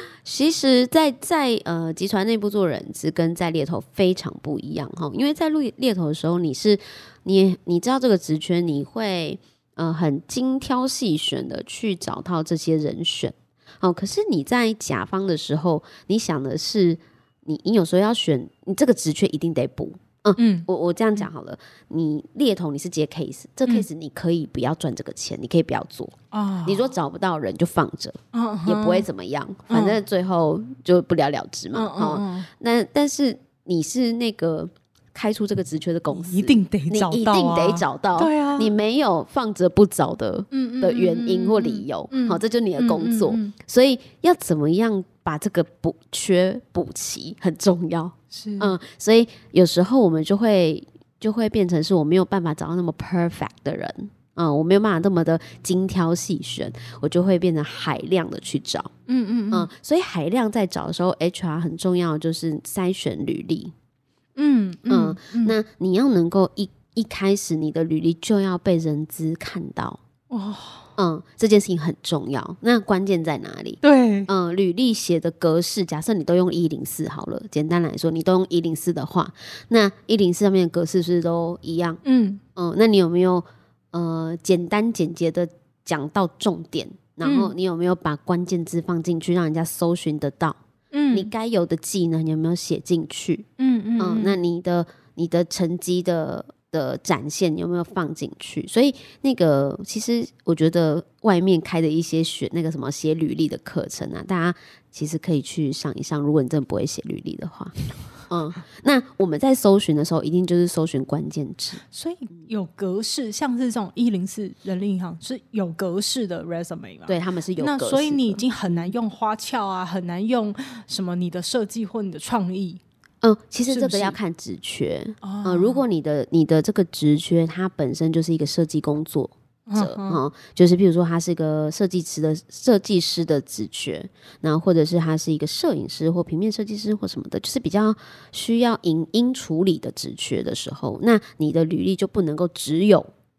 其实，在在呃集团内部做人资跟在猎头非常不一样哈，因为在猎猎头的时候，你是你你知道这个职缺，你会呃很精挑细选的去找到这些人选哦。可是你在甲方的时候，你想的是你你有时候要选，你这个职缺一定得补。嗯嗯，我我这样讲好了，你猎头你是接 case，这 case 你可以不要赚这个钱，你可以不要做啊。你说找不到人就放着，也不会怎么样，反正最后就不了了之嘛。哦，那但是你是那个开出这个职缺的公司，一定得找到，一定得找到。对啊，你没有放着不找的的原因或理由，好，这就是你的工作。所以要怎么样把这个补缺补齐很重要。是。嗯，所以有时候我们就会就会变成是我没有办法找到那么 perfect 的人，嗯，我没有办法那么的精挑细选，我就会变成海量的去找，嗯嗯嗯，所以海量在找的时候，HR 很重要，就是筛选履历，嗯嗯，那你要能够一一开始你的履历就要被人资看到，哦。嗯，这件事情很重要。那关键在哪里？对，嗯，履历写的格式，假设你都用一零四好了。简单来说，你都用一零四的话，那一零四上面的格式是不是都一样？嗯嗯，那你有没有呃简单简洁的讲到重点？然后你有没有把关键字放进去，让人家搜寻得到？嗯，你该有的技能有没有写进去？嗯嗯，那你的你的成绩的。的展现有没有放进去？所以那个其实我觉得外面开的一些学那个什么写履历的课程啊，大家其实可以去上一上。如果你真的不会写履历的话，嗯，那我们在搜寻的时候，一定就是搜寻关键字。所以有格式，像是这种一零四人力银行是有格式的 resume 嘛？对，他们是有。那所以你已经很难用花俏啊，很难用什么你的设计或你的创意。嗯，其实这个要看职缺啊。如果你的你的这个职缺它本身就是一个设计工作者啊，就是比如说他是一个设计师的设计师的职缺，那或者是他是一个摄影师或平面设计师或什么的，就是比较需要影音处理的职缺的时候，那你的履历就不能够只有，